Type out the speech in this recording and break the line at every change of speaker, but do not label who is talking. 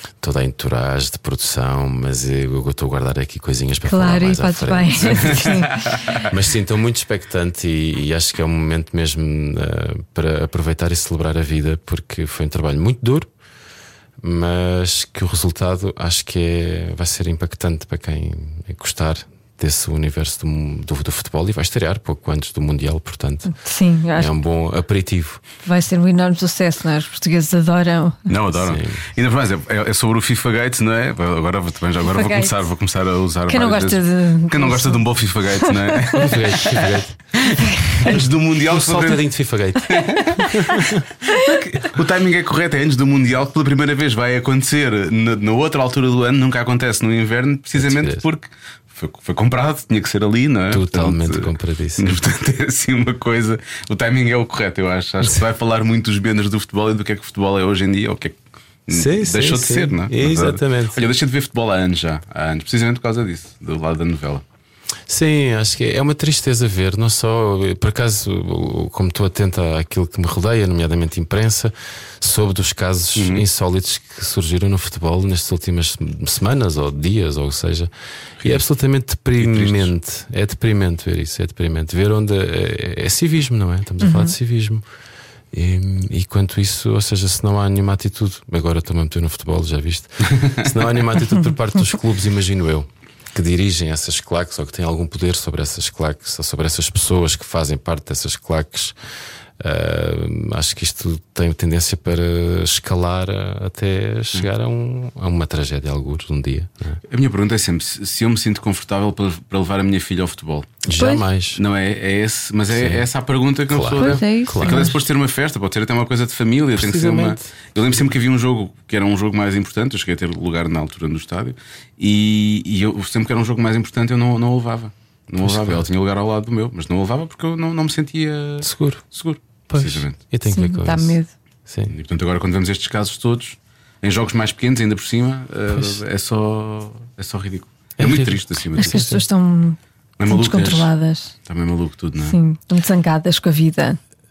toda a entourage de produção, mas eu, eu estou a guardar aqui coisinhas para falar.
Claro, e
mais à
fazes
frente.
bem. Sim.
Mas sim, estou muito expectante e, e acho que é um momento mesmo eh, para aproveitar e celebrar a vida, porque foi um trabalho muito duro, mas que o resultado acho que é, vai ser impactante para quem gostar desse universo do, mu- do, do futebol e vai estrear pouco antes do Mundial, portanto.
Sim, eu acho
É um bom aperitivo.
que vai ser um enorme sucesso, não é? Os portugueses adoram.
Não, adoro.
Sim.
Ainda mais, é, é sobre o FIFA Gate, não é? Agora, vou- também já- agora vou,
FIFA Gate.
começar, vou começar a usar.
Quem não
várias
gosta
vezes.
de-
Quem não gosta de um bom FIFA Gate, não é? antes do
é,
Mundial, pela primeira-
Saltadinho de FIFA Gate.
o timing é correto, é antes do Mundial, que pela primeira vez vai acontecer na, na outra altura do ano, nunca acontece no inverno, precisamente
Antes de-
porque foi, foi comprado, tinha que ser ali, não é?
Totalmente
Portanto,
compradíssimo.
Portanto, é assim uma coisa. O timing é o correto, eu acho. Acho que se vai falar muito dos menos do futebol e do que é que o futebol é hoje em dia, ou o que é que.
Sim,
Deixou
sim,
de
sim.
ser, não é?
Exatamente.
Olha, eu deixei de ver futebol há anos já, há anos, precisamente por causa disso, do lado da novela.
Sim, acho que é uma tristeza ver, não só, por acaso, como estou atenta àquilo que me rodeia, nomeadamente imprensa, soube dos casos insólitos que surgiram no futebol nestas últimas semanas ou dias, ou seja, e é absolutamente deprimente. É deprimente ver isso, é deprimente. Ver onde é, é civismo, não é? Estamos a falar de civismo. E, e quanto isso, ou seja, se não há nenhuma atitude, agora estou-me a meter no futebol, já viste? se não há nenhuma atitude por parte dos clubes, imagino eu, que dirigem essas claques ou que têm algum poder sobre essas claques ou sobre essas pessoas que fazem parte dessas claques, ah, acho que isto tem tendência para escalar a- até chegar a, um- a uma tragédia, alguns, um dia. não é?
A minha pergunta é sempre se se eu me sinto confortável para, para levar a minha filha ao futebol.
Jamais.
Não é, é esse, mas é, é essa a pergunta que uma
Claro.
pessoa
Pois
deve.
é isso.
Aquilo é suposto ter uma festa, pode ter até uma coisa de família, tem que ser uma.
Precisamente.
Eu lembro sempre que havia um jogo que era um jogo mais importante, eu cheguei a ter lugar na altura no estádio, e, e eu sempre que era um jogo mais importante eu não, não o levava. Não o levava,
claro.
ela tinha lugar ao lado do meu, mas não o levava porque eu não, não me sentia
Seguro.
seguro.
Pois.
Precisamente.
E tem que ver
Sim,
com
dá
isso.
medo.
Sim.
E portanto, agora quando vemos estes casos todos, em jogos mais pequenos, ainda por cima, eh, é só, é só ridículo. É,
É
muito
ridículo.
triste acima de
Acho que
tudo.
as pessoas estão,
É
estão
maluco,
descontroladas.
Está meio maluco tudo, não é?
Sim, estão zangadas com a vida.